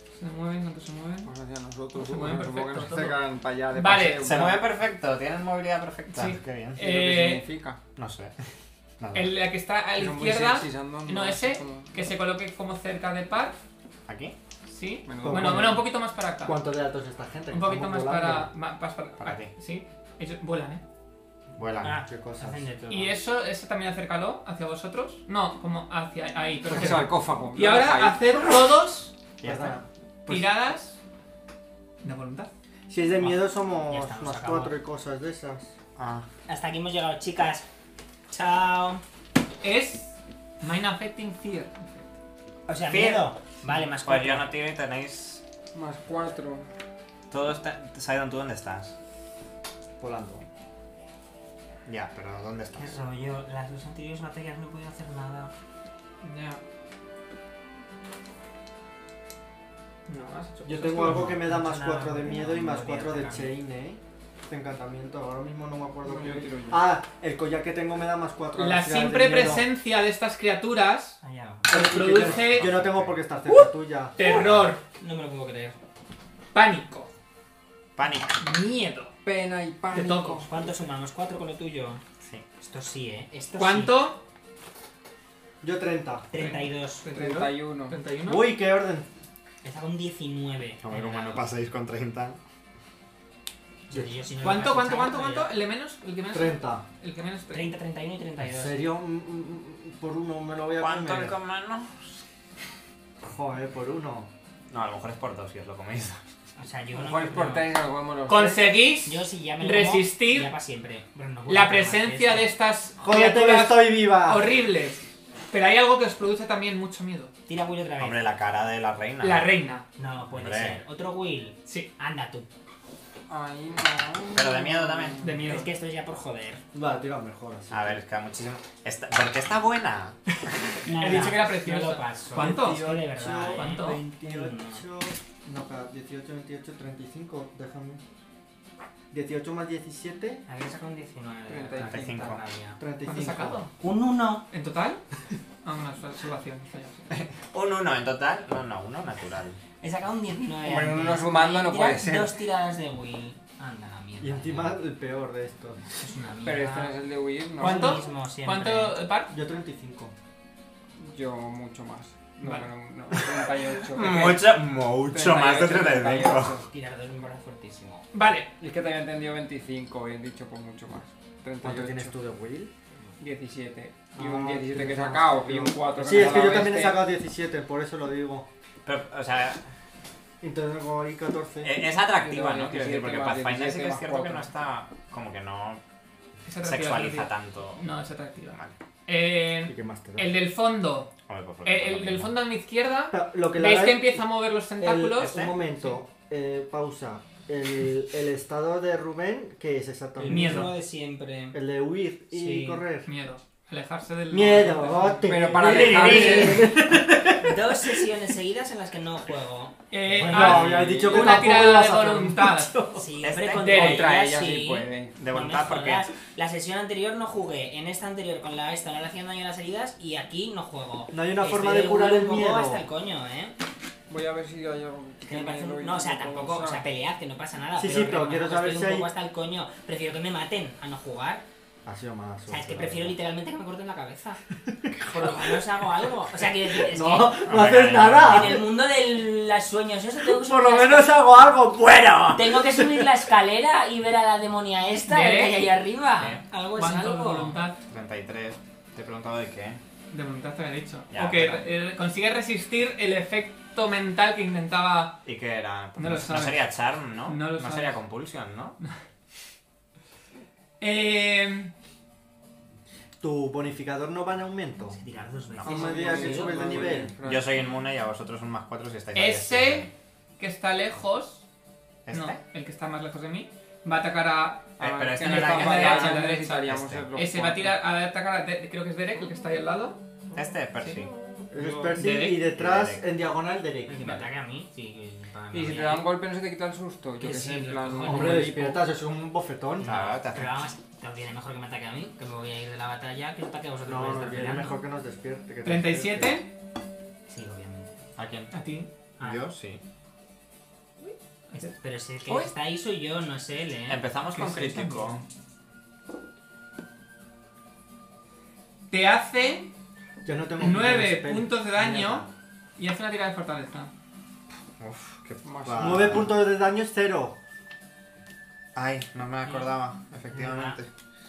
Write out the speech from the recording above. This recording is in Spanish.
Se mueven, no se mueven. Pues hacia nosotros. Se mueven supongo que perfecto, nos todo. acercan para allá de Vale, paseo, Se ¿no? mueve perfecto, tienen movilidad perfecta. Sí. Qué bien. Eh, ¿Y lo que significa? No sé. Nada. El la que está a la Son muy izquierda. sexys, andan, No, ese Como- que se coloque como cerca de par. ¿Aquí? Sí. Menudo Bueno, coño. bueno, un poquito más para acá. ¿Cuánto de altos es esta gente? Un poquito más Estamos para, volando. ma- más para. Para ah, ti. Sí. Ellos vuelan, eh. Vuelan. Ah, qué cosas. Hacen de todo. Y eso, eso también acércalo hacia vosotros. No, como hacia ahí. Pues Ese Perfecto. sarcófago. Y ahora hacer todos Ya está. Pues- tiradas de voluntad. Si es de Va. miedo Ah, Ya somos está, nos más acabó. cuatro y cosas de esas. Ah. Hasta aquí hemos llegado, chicas. Chao. Es Mind Affecting Fear. O sea, Bien. miedo. Vale, más Pues cuatro. ya no tiene, tenéis. Más cuatro. Todo está. Sidon, ¿tú dónde estás? Volando. Ya, pero ¿dónde Qué estás? rollo. Las dos anteriores batallas no he podido hacer nada. Ya. No, has hecho Yo cosas tengo que algo no. que me da no más pasa nada, 4 de no, miedo y no más podía 4 de atacarme. chain, eh. Este encantamiento, ahora mismo no me acuerdo No, qué yo es. tiro yo. Ah, el collar que tengo me da más 4 La simple presencia de estas criaturas Allá abajo. produce ¡Uh! Yo no tengo por qué estar cerca tuya. terror, No me lo puedo creer. pánico, Pánico. miedo. Pena y pánico. toco. Pues, ¿Cuánto sumamos? ¿Cuatro con lo tuyo? Sí. Esto sí, ¿eh? Esto ¿Cuánto? Yo 30. Sí. 32. 31. 31. Uy, qué orden. Está con 19. Joder, como no pasáis con 30. Yo- yo si no lo ¿Cuánto, paso, cuánto, chaval, cuánto, pero cuánto? El de menos, el que menos. 30. El que menos yo- 30. 30, 31 y ¿En 32. serio? Mm, mm, mm, Por uno me lo voy a ¿Cuánto le comer. comano? Joder, por uno. No, a lo mejor es por dos si os lo coméis. O sea, yo A lo no. mejor es por no. tres, nos vamos los tres. Conseguís Yo si ya me lo Resistir como, ya para siempre. Pero no puedo la hacer más que presencia esto. de estas Joder, que criaturas estoy viva. horribles. Pero hay algo que os produce también mucho miedo. Tira Will otra vez. Hombre, la cara de la reina. La reina. No, puede Hombre. ser. Otro Will. Sí, Anda tú. Ahí no. Pero de miedo también. de miedo. Es que esto es ya por joder. Vale, tira mejor así. A ver, es que da muchísimo. Está... ¿Por qué está buena? Nada, He dicho que era No preciosa. lo paso. ¿Cuánto? Es que de verdad. ¿eh? ¿Cuánto? 28. No, espera, 18, 28, 35. Déjame. 18 más 17, Había sacado un 19. de verdad, 35. qué rabia. ¿Cuánto 35. has sacado? Un 1. ¿En total? Ah, una sal- salvación. esto ya sé. Un 1 en total. Oh, No, no, uno natural. He sacado un 19. Hombre, antes. uno sumando no Tira puede ser. Dos tiradas de Will. Anda, la mierda. Y encima Esto el peor de estos. Es una mierda. Pero este no es el de huir, no. ¿Cuánto? Es lo mismo siempre. ¿Cuánto, eh, par? Yo 35. Yo mucho más. No, Vale. no, no, 38. Mucho, mucho más de 35. Tirar dos me parece fuertísimo. Vale, Es que te había entendido 25 y he dicho pues mucho más. 38. de Will? 17. Y un Ah, 17 que he tienes sacado más. y un 4 que Sí, me es ha que dado yo también he este. sacado 17, por eso lo digo. Pero, o sea, Entonces tengo ahí 14. e- es atractiva, Pero, ¿no? Quiero sí, decir, porque más Pathfinder sí que 17 es más cierto que cuatro. no está. Como que no es atractiva. sexualiza atractiva. tanto. No, es atractiva. Vale. Eh, qué más te el del fondo. Hombre, pues, porque eh, El, es lo del mismo. fondo a mi izquierda. Lo que le ¿Veis haga que el- empieza a mover los el- tentáculos? Un momento, eh, pausa. El, el estado de Rubén, ¿qué es El exactamente? miedo. mismo de siempre. El de huir y Sí. correr. Miedo. Alejarse del... Miedo, Pero para dejar. alejarse. Dos sesiones seguidas en las que no juego. Eh, Bueno, haz No, ya he dicho que una tampoco tirada ibas de a hacer voluntad. Siempre Este- contra, Contra ella sí sí puede. De No voluntad, me porque. jodas. La sesión anterior no jugué, en esta anterior con la esta no le hacían daño a las heridas y aquí no juego. No hay una Estoy forma de curar un el poco miedo. hasta el coño, ¿eh. Voy a ver si hay algo Que me me parece un- lo No, o sea, intento tampoco, o sea, usar. pelead, que no pasa nada. Sí, sí, pero realmente quiero estoy saber un si hay- poco hasta el coño. Prefiero que me maten a no jugar. Ha sido más O sea, es que prefiero literalmente que me corten la cabeza. Por lo menos hago algo. O sea, quiero decir, es No, no Hombre, haces ya, ya, que en nada. el mundo de los sueños, eso tengo que Por subir lo la menos hago algo. ¡Bueno! Tengo que subir la escalera y ver a la demonia esta, a ver ¿Eh? qué hay ahí arriba. ¿Eh? Algo es ¿Cuánto de Pues algo. voluntad? 33. Te he preguntado de qué. De voluntad te había dicho. Ya, ok, pero- eh, consigues resistir el efecto mental que intentaba... ¿Y qué era? Porque No lo no, sabes. sería Charm, ¿no? No lo sabes. sería Compulsion, ¿no? Eh, ¿Tu bonificador no va en aumento? Es que tirar dos veces. No me digas que subes de nivel. Yo soy inmune y a vosotros un más 4 si estáis ahí. ese que está lejos... ¿Este? No, el que está más lejos de mí. Va a atacar a... Eh, pero este que no es no era la está que fatal, está no derecha. necesitaríamos Este. el block Ese va a cuatro. tirar a atacar a... De- creo que es Derek, el que está ahí al lado. Este, Percy. Sí. Eres Yo- Percy Derek. y Y detrás Derek. en diagonal El Derek. que me ataque a mí, sí. que para mí Y si te ya. da un golpe no se te quita el susto. Que Yo que sí, sé, en que plan. cojones. Hombre, despiertas, es un bofetón. Claro, Ah, te hace- Pero Ah. vamos, te viene mejor que me ataque a mí, que me voy a ir de la batalla, que os ataque a vosotros. No, vais a no, estar viene peleando. mejor que nos despierte. que te despierte. 37. Sí, obviamente. ¿A quién? A ti. Ah, Yo sí. es- Pero si el que Uy. está ahí soy yo, no es él, ¿eh? Empezamos ¿Qué con es crítico. Te hace Yo no tengo 9 spell. puntos de daño y hace una tirada de fortaleza. Uf, qué Más- va. 9 puntos de daño es 0. Ay, no me acordaba, efectivamente.